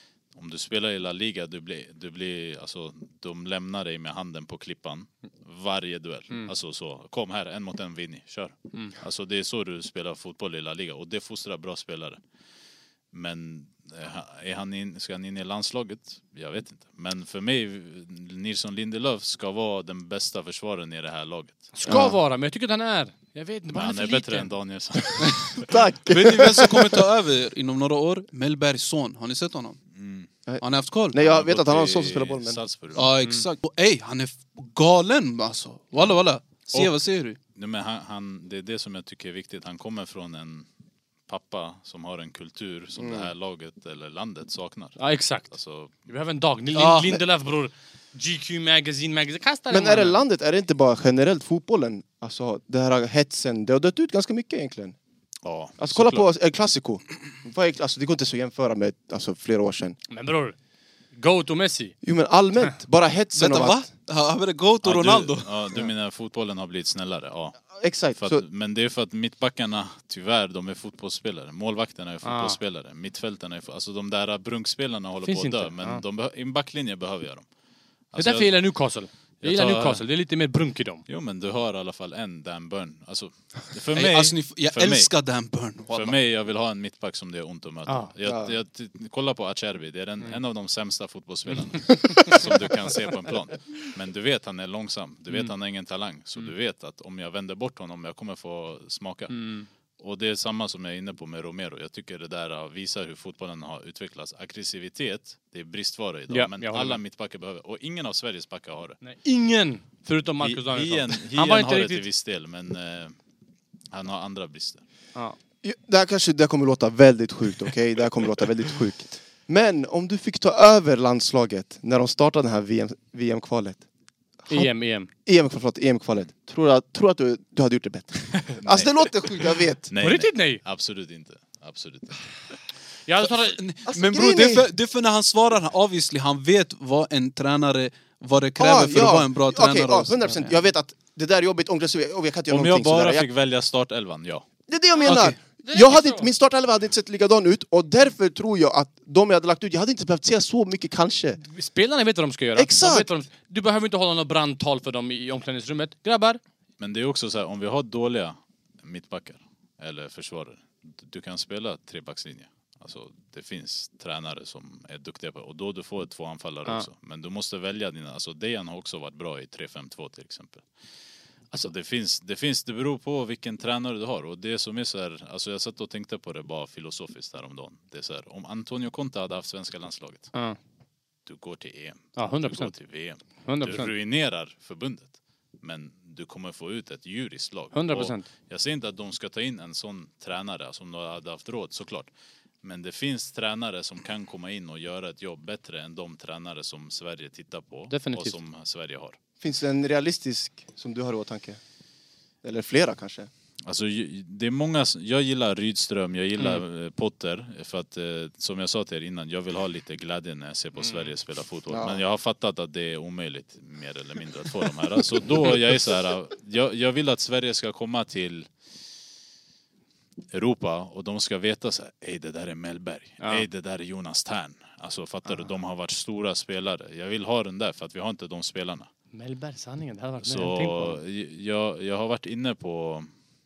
Om du spelar i La Liga, du blir, du blir, alltså, de lämnar dig med handen på klippan varje duell. Alltså så, kom här, en mot en, Vinny, kör. Alltså det är så du spelar fotboll i La Liga och det fostrar bra spelare. Men eh, är han in, ska han in i landslaget? Jag vet inte. Men för mig, Nilsson Lindelöf ska vara den bästa försvararen i det här laget. Ska vara, men jag tycker att han är... Jag vet inte, Men bara han är för bättre liten. än Danielsson. Tack! Vet ni vem som kommer ta över inom några år? Mellbergs son. Har ni sett honom? Nej. Har ni haft koll? Mm. Nej, jag gått vet att han har en i son som spelar boll, men... Salzburg. Ja, Mm. exakt. Och ey, han är f- galen alltså. Walla walla. Se, Och- vad säger du? Nej, men han, han, det är det som jag tycker är viktigt. Han kommer från en pappa som har en kultur som Mm. det här laget eller landet saknar. Ja, exakt. Alltså, Vi behöver en dag. Lin- Ja. Lindelöf, bror. GQ Magazine, Magazine. Kasta den, Men är det mannen. landet, är det inte bara generellt fotbollen? Alltså, det här hetsen, det har dött ut ganska mycket egentligen. ja, Alltså kolla såklart. på El Clasico. Vad är- Alltså, det går inte så att jämföra med alltså, flera år sedan. Men bror, go to Alltså, Messi. Jo men allmänt, bara hetsen Vänta, av va? att... Han vill go to Ja, Ronaldo. Du, ja, du menar fotbollen har blivit snällare? Ja. Exakt. För Så, att, men det är för att mittbackarna, tyvärr, de är fotbollsspelare. Målvakterna är fotbollsspelare. Mittfältarna är fo- Alltså de där brunkspelarna håller Finns på att dö. inte. Men Ja. de beh- i en backlinje behöver jag dem. Det är därför Alltså, jag jag, gillar Newcastle. Jag jag gillar tar- Newcastle, det är lite mer brunk i dem. jo men du har i alla fall en Dan Burn. Alltså, för Nej, mig... alltså, ni, f- jag för mig, älskar Dan Burn. Alltså, för mig, jag vill ha en mittback som det är ont att möta. Ah. Mm. jag, Ja. jag t- kolla på Acerbi, det är den, en av de sämsta fotbollsspelarna som du kan se på en plan. Men du vet han är långsam, du vet Mm. han har ingen talang. Så du vet att om jag vänder bort honom, jag kommer få smaka. Mm. Och det är samma som jag är inne på med Romero. Jag tycker det där uh, visar hur fotbollen har utvecklats. Aggressivitet, det är bristvara idag. Ja, men jag håller alla med. mittbackar behöver, och ingen av Sveriges backar har det. Nej, ingen! Förutom Marcus Hien, Danielsson. Hien Han var har inte det till riktigt... viss del, men eh, han har andra brister. Ja. det här kanske det här kommer låta väldigt sjukt, okej? Det här kommer låta väldigt sjukt. Men om du fick ta över landslaget när de startade det här VM VM-kvalet. EM, EM. EM, E förlåt, EM-kvalet. Tror jag tror att du, du hade gjort det bättre. alltså det låter sjukt, jag vet. Nej, På nej. riktigt nej! Absolut inte. Absolut inte. Jag hade talat... Alltså, Men bror, grejen det, är är- för- det är för när han svarar, han, obviously, han vet vad en tränare, vad det kräver Ah, för att vara en bra Okej, tränare. ja, och så. 100%. Jag vet att det där är jobbigt, ångest, och jag kan inte göra Om jag någonting bara sådär. Jag- fick välja startelvan, ja. Det är det jag menar. Okej. Jag lite hade så. inte, min startelva hade inte sett likadan ut och därför tror jag att de jag hade lagt ut, jag hade inte behövt säga så mycket kanske. Spelarna vet vad de ska göra. Exakt. De vet vad de... Du behöver inte hålla något brandtal för dem i omklädningsrummet. Grabbar, Men det är också så här, om vi har dåliga mittbackar eller försvarare, du kan spela trebackslinje. Alltså, det finns tränare som är duktiga på det. Och då du får två anfallare Ja. också. Men du måste välja dina, alltså Dejan har också varit bra i 3-5-2 till exempel. Alltså det finns, det finns, det beror på vilken tränare du har. Och det som är så här, alltså jag satt och tänkte på det bara filosofiskt häromdagen. Det är så här, om Antonio Conte hade haft svenska landslaget, Ja. du går till EM, Ja, du går 100%. till VM. Du 100%. ruinerar förbundet. Men du kommer få ut ett djuriskt lag. 100%. Och Jag säger inte att de ska ta in en sån tränare som de hade haft råd, såklart. Men det finns tränare som kan komma in och göra ett jobb bättre än de tränare som Sverige tittar på Definitivt. och som Sverige har. Finns det en realistisk som du har i åtanke? Eller flera kanske? Alltså, ju- det är många, s- jag gillar Rydström, jag gillar eh, Potter. För att, eh, som jag sa till er innan, jag vill ha lite glädje när jag ser på Sverige spela fotboll. Ja. Men jag har fattat att det är omöjligt, mer eller mindre, att få de här. Så då, jag är så här, eh, jag, jag vill att Sverige ska komma till Europa och de ska veta så här, ej det där är Mellberg, Ja. ej det där är Jonas Tern. Alltså fattar du, de har varit stora spelare. Jag vill ha den där för att vi har inte de spelarna. Mellberg, sanningen. Det hade varit mer än tänkt på. Så jag, jag har varit inne på